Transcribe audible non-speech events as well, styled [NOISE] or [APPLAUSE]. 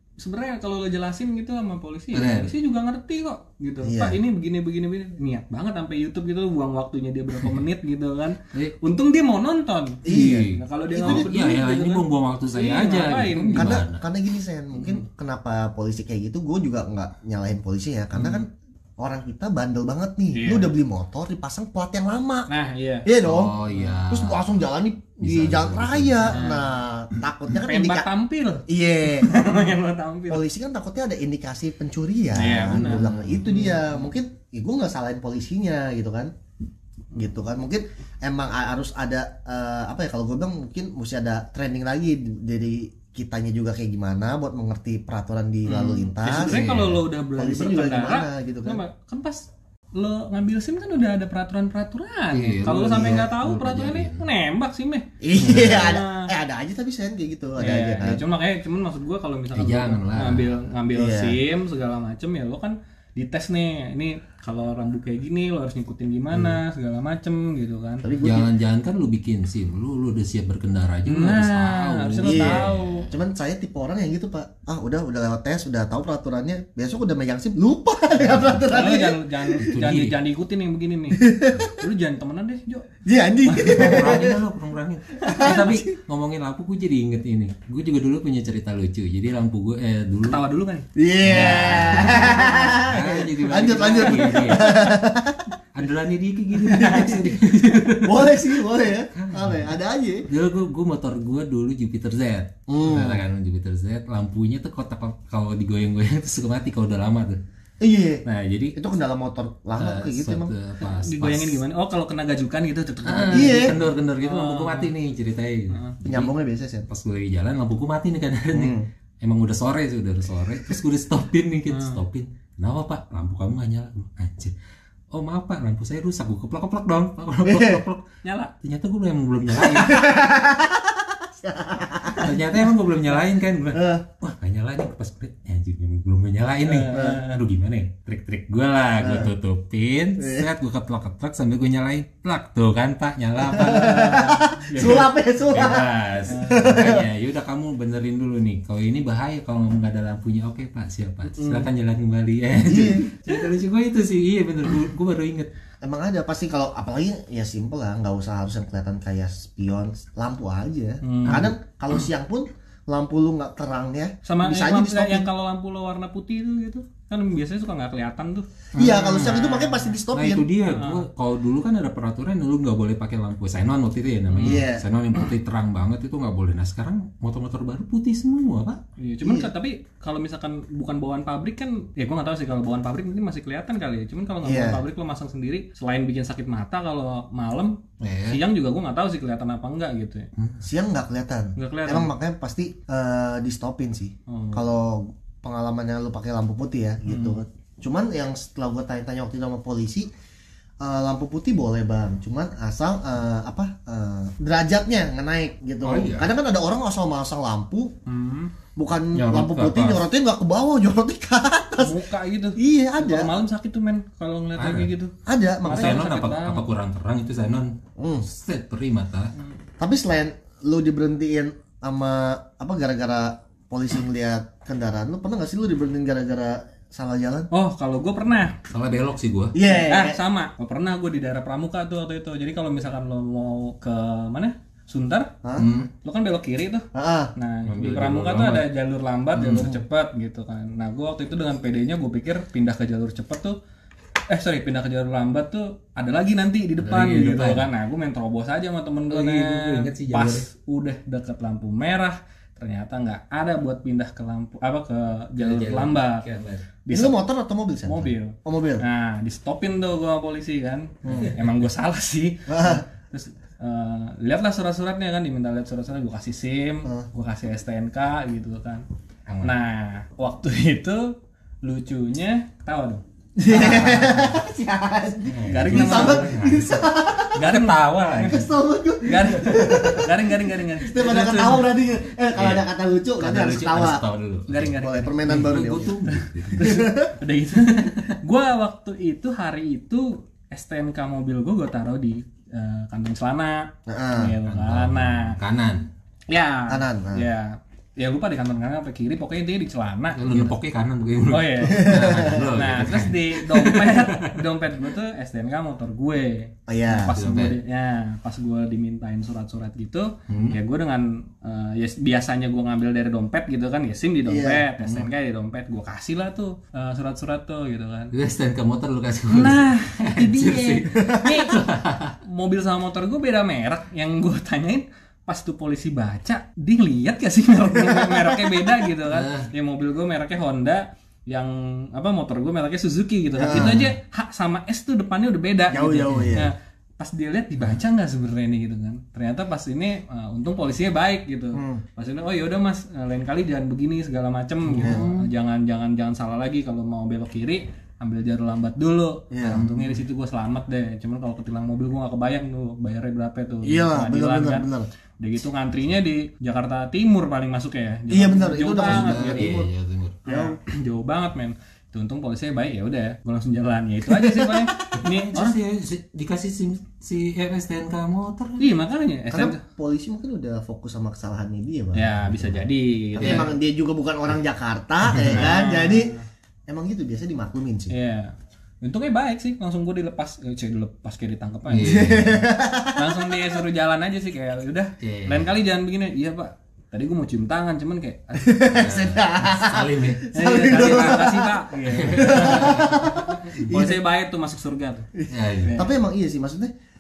sebenarnya kalau lo jelasin gitu sama polisi ya, Bener. polisi juga ngerti kok gitu Iya. pak ini begini begini begini niat banget sampai YouTube gitu buang waktunya dia berapa [LAUGHS] menit gitu kan Eh. untung dia mau nonton Iya. nah, kalau dia nggak dia, peduli ya, ya gitu ini kan. buang-buang waktu saya Iya, aja gitu. karena karena gini sen mungkin kenapa polisi kayak gitu gue juga nggak nyalahin polisi ya karena kan orang kita bandel banget nih. Iya. lu udah beli motor dipasang plat yang lama. Nah iya. Iya dong. Oh iya. terus langsung jalan di, di Bisa, jalan bisa, raya. nah takutnya kan pengen indika tampil. Iya. [LAUGHS] Tampil. Polisi kan takutnya ada indikasi pencurian. Iya, bilang, itu dia. Mungkin ya gue nggak salahin polisinya gitu kan. Gitu kan. Mungkin emang harus ada eh, apa ya kalau gue bilang mungkin mesti ada training lagi dari kitanya juga kayak gimana buat mengerti peraturan di lalu ya, lintas? sebenarnya kalau lo udah berani berkendara gimana gitu kan? kan pas lo ngambil SIM kan udah ada peraturan-peraturan. Iya, kalau lo lu- sampai iya, nggak tahu lu peraturannya pelajari. nembak sih meh iya ada eh ada aja tapi sen kayak gitu ada Iya, aja kan? ya, cuma kayak cuman maksud gua kalau misalkan Eh, ngambil ngambil Iya. SIM segala macem ya lo kan dites nih ini kalau rambu kayak gini lo harus ngikutin gimana segala macem gitu kan tapi gue Jangan-jangan kan lu bikin SIM, lu lu udah siap berkendara aja lu Nah, harus tahu. harusnya lu Iya. tahu. Cuman saya tipe orang yang gitu pak. Ah udah udah lewat tes, udah tahu peraturannya. Besok udah megang sim lupa [LAUGHS] dengan lo peraturannya. jangan jangan jangan, jangan diikutin yang begini nih [LAUGHS] lu jangan temenan deh Jo Iya anjing. kurangin lo kurangin eh, tapi ngomongin lampu gue jadi inget ini gue juga dulu punya cerita lucu jadi lampu gue eh dulu tawa dulu kan Iya. Ah, jadi Lanjut, balik lanjut. Iya. [LAUGHS] andalannya dia kayak gini [LAUGHS] boleh sih, boleh ya. Apa ya? Ada aja. dulu gue, gue motor gue dulu Jupiter Z Hmm. Kan Jupiter Z lampunya tuh kotak kalau digoyang-goyang tuh suka mati kalau udah lama tuh Iya. Nah jadi Itu kendala motor lama eh, kayak gitu emang. pas, Digoyangin pas- gimana? Oh, kalau kena gajukan gitu tuh. Ah, Iya. kendor-kendor gitu lampuku mati nih ceritain. Penyambungnya biasa sih. Pas gue lagi jalan lampuku mati nih kadang nih. Hmm. Emang udah sore sih, udah sore. Terus gue di stopin nih, gitu. stopin. Kenapa pak? Lampu kamu gak nyala? Anjir. Oh maaf pak, lampu saya rusak. Gue keplok-keplok dong. [LAUGHS] Keplok-keplok. Nyala. Ternyata gue belum belum nyalain. [LAUGHS] [LAUGHS] Ternyata emang gue belum nyalain kan. Gue Eh. wah gak nyala nih. Pas gue "Eh, anjir emang belum gue nyalain nih. Aduh gimana ya? Trik-trik gue lah. Gue tutupin. Set gue keplok-keplok sambil gue nyalain. Plak tuh kan pak, nyala pak. [LAUGHS] Sulap ya, sulap. Bebas. Makanya, yaudah kamu benerin dulu nih. Kalau ini bahaya kalau nggak ada lampunya. Oke pak, siap pak. Silakan jalan kembali. Eh, [LAUGHS] cerita lucu gue itu sih. Iya bener. Gue baru inget. Emang ada pasti kalau apalagi ya simple lah, nggak usah harus yang kelihatan kayak spion, lampu aja. Kadang kalau siang pun lampu lu nggak terang ya, Sama bisa yang, aja yang kalau lampu lo warna putih itu gitu. Kan biasanya suka nggak kelihatan tuh. Iya kalau siang itu makanya pasti di Nah stopin. itu dia. Gua kalau dulu kan ada peraturan lu nggak boleh pakai lampu xenon waktu itu ya namanya. Iya. Xenon yang putih terang banget itu nggak boleh. Nah sekarang motor-motor baru putih semua pak. Iya, cuman ka- tapi kalau misalkan bukan bawaan pabrik kan, ya gua nggak tahu sih kalau bawaan pabrik mungkin masih kelihatan kali ya. Cuman kalau nggak Iya. bawaan pabrik lo masang sendiri, selain bikin sakit mata kalau malam, Iya. siang juga gua nggak tahu sih kelihatan apa enggak gitu ya. Siang nggak kelihatan. Nggak kelihatan. Emang makanya pasti eh, di stopin sih. Oh. Kalau pengalamannya lu pakai lampu putih ya gitu. Hmm. Cuman yang setelah gue tanya-tanya waktu itu sama polisi eh, lampu putih boleh bang, cuman asal eh, apa eh, derajatnya naik gitu. Oh, iya. Kadang kan ada orang asal masang lampu, Hmm. bukan Nyorot lampu putih atas. nyorotnya nggak ke bawah, nyorotnya ke atas. Muka gitu. Iya ada, Kalau malam sakit tuh men kalau ngeliat kayak gitu. ada makanya. Sakit apa, banget. apa kurang terang itu xenon? Hmm. Set perih mata. Tapi selain lu diberhentiin sama apa gara-gara polisi ngeliat kendaraan lu pernah nggak sih lu diberhentiin gara-gara salah jalan? Oh, kalau gue pernah. Salah belok sih gua. Iya. Ah, sama. Oh, pernah gue di daerah Pramuka tuh waktu itu. Jadi kalau misalkan lo mau ke mana? Sunter? Hmm. lo kan belok kiri tuh. Ah, Nah, di Pramuka tuh ada jalur lambat, jalur cepat gitu kan. Nah, gue waktu itu dengan PD-nya gue pikir pindah ke jalur cepat tuh eh sorry pindah ke jalur lambat tuh ada lagi nanti di depan di gitu depan. kan. Nah, gue main terobos aja sama temen gue Oh, iya, gua Pas udah deket lampu merah, ternyata nggak ada buat pindah ke lampu apa ke jalur Jalur lambat. lu motor atau mobil sih? Mobil. Oh mobil. Nah, di stopin tuh gua sama polisi kan. [LAUGHS] Emang gue salah sih. Terus eh, lihatlah surat-suratnya kan diminta lihat surat-suratnya gue kasih SIM, gue kasih STNK gitu kan. Aman. Nah, waktu [LAUGHS] itu lucunya tahu dong. [LAUGHS] Garing nama garing Tawa lagi. Kesel banget garing garing garing garing garing Setiap ada ketawa berarti eh kalau ada kata lucu Ada harus ketawa. dulu. garing garing Boleh permainan baru nih. Tuh [LAUGHS] udah gitu gue waktu itu hari itu STNK mobil gue gue taruh di eh, kantong celana Heeh. gitu kan nah kanan. ya Kanan, ya ya lupa di kantong kanan apa kiri pokoknya intinya di celana Lu nempoknya kanan gue. oh iya [LAUGHS] nah gitu. terus di dompet di dompet gue tuh STNK motor gue Oh iya. pas gue ya pas gue dimintain surat-surat gitu Hmm. ya gue dengan eh, ya biasanya gue ngambil dari dompet gitu kan ya sim di dompet Iya. STNK di dompet gue kasih lah tuh eh, surat-surat tuh gitu kan Gue stand ke motor lu kasih gua. Nah, [LAUGHS] itu dia. Nih, mobil sama motor gue beda merek. Yang gue tanyain pas tuh polisi baca, dia ngeliat gak sih [LAUGHS] merek mereknya beda gitu kan? Ya mobil gue mereknya Honda, yang apa motor gue mereknya Suzuki gitu kan? Itu aja H sama S tuh depannya udah beda. Jauh-jauh, gitu. iya. Nah, pas dia lihat dibaca nggak sebenarnya ini gitu kan? Ternyata pas ini uh, untung polisinya baik gitu. Pas ini oh yaudah mas, uh, lain kali jangan begini segala macem gitu. Jangan jangan jangan salah lagi kalau mau belok kiri ambil jalur lambat dulu. Iya. Nah, untungnya di situ gue selamat deh. Cuman kalau ketilang mobil gue gak kebayang tuh bayarnya berapa tuh. Iya, kan. benar, benar. Udah gitu ngantrinya di Jakarta Timur paling masuk ya. Iya, Jakarta benar. Itu Jauh udah banget. masuk ya. Iya, iya, timur. Jauh, jauh banget men. Itu untung polisinya baik ya udah, gue langsung jalan ya itu aja sih paling. Ini [LAUGHS] Terus ya, si- dikasih sim si STNK motor. Iya makanya Karena STNK. polisi mungkin udah fokus sama kesalahannya dia, Bang. Ya bisa jadi. Gitu. Tapi emang dia juga bukan orang Jakarta, ya kan? Jadi emang gitu biasa dimaklumin sih. Iya. Untungnya baik sih, langsung gue dilepas, eh, cek dilepas kayak ditangkap aja. Iya. [LAUGHS] langsung dia suruh jalan aja sih kayak udah. Iya. Lain kali jangan begini. Iya pak. Tadi gue mau cium tangan, cuman kayak [LAUGHS] aduh, Salim ya. eh, kasih pak, kasih pak. Iya. [LAUGHS] Polisi baik tuh masuk surga tuh. Ya, iya. Tapi emang iya sih maksudnya